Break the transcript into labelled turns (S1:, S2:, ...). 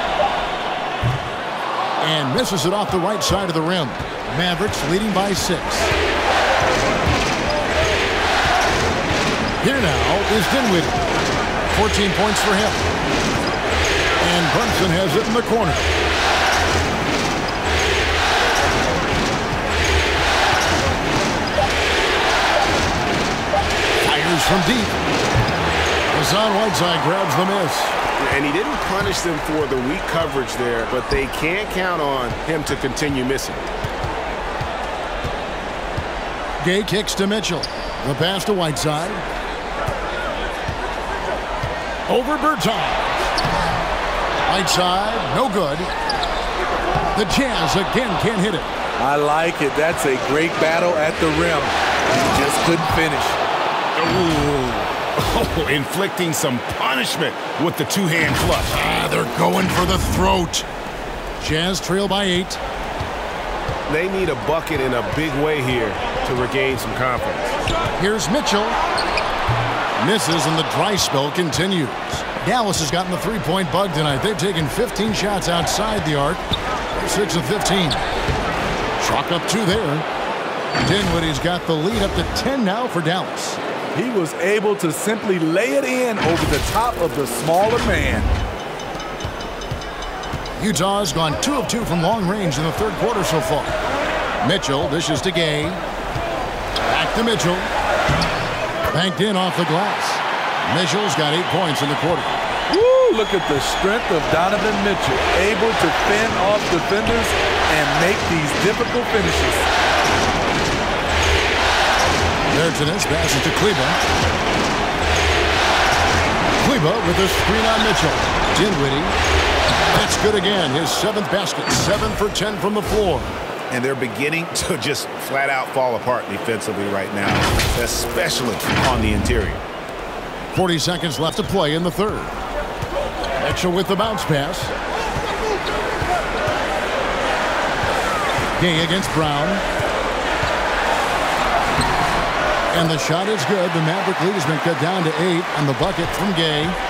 S1: And misses it off the right side of the rim. Mavericks leading by six. Here now is Dinwiddie. 14 points for him. And Brunson has it in the corner. Fires from deep. Hassan Whiteside grabs the miss.
S2: And he didn't punish them for the weak coverage there, but they can't count on him to continue missing.
S1: Gay kicks to Mitchell. The pass to Whiteside. Over Bertans. Whiteside, no good. The Jazz again can't hit it.
S3: I like it. That's a great battle at the rim. He just couldn't finish.
S2: Ooh. Oh, inflicting some punishment with the two-hand flush.
S1: Ah, they're going for the throat. Jazz trail by eight.
S2: They need a bucket in a big way here to regain some confidence.
S1: Here's Mitchell. Misses and the dry spell continues. Dallas has gotten the three-point bug tonight. They've taken 15 shots outside the arc. 6 of 15. Chalk up two there. Dinwiddie's got the lead up to 10 now for Dallas.
S3: He was able to simply lay it in over the top of the smaller man.
S1: Utah's gone two of two from long range in the third quarter so far. Mitchell dishes to Gay. Back to Mitchell. Banked in off the glass. Mitchell's got eight points in the quarter.
S3: Woo, look at the strength of Donovan Mitchell, able to fend off defenders and make these difficult finishes.
S1: Bertans passes to Kleber. Kleber with a screen on Mitchell. Dinwiddie. That's good again. His seventh basket. Seven for 10 from the floor.
S2: And they're beginning to just flat out fall apart defensively right now, especially on the interior.
S1: 40 seconds left to play in the third. Mitchell with the bounce pass. Gay against Brown. And the shot is good. The Maverick lead has been cut down to eight on the bucket from Gay.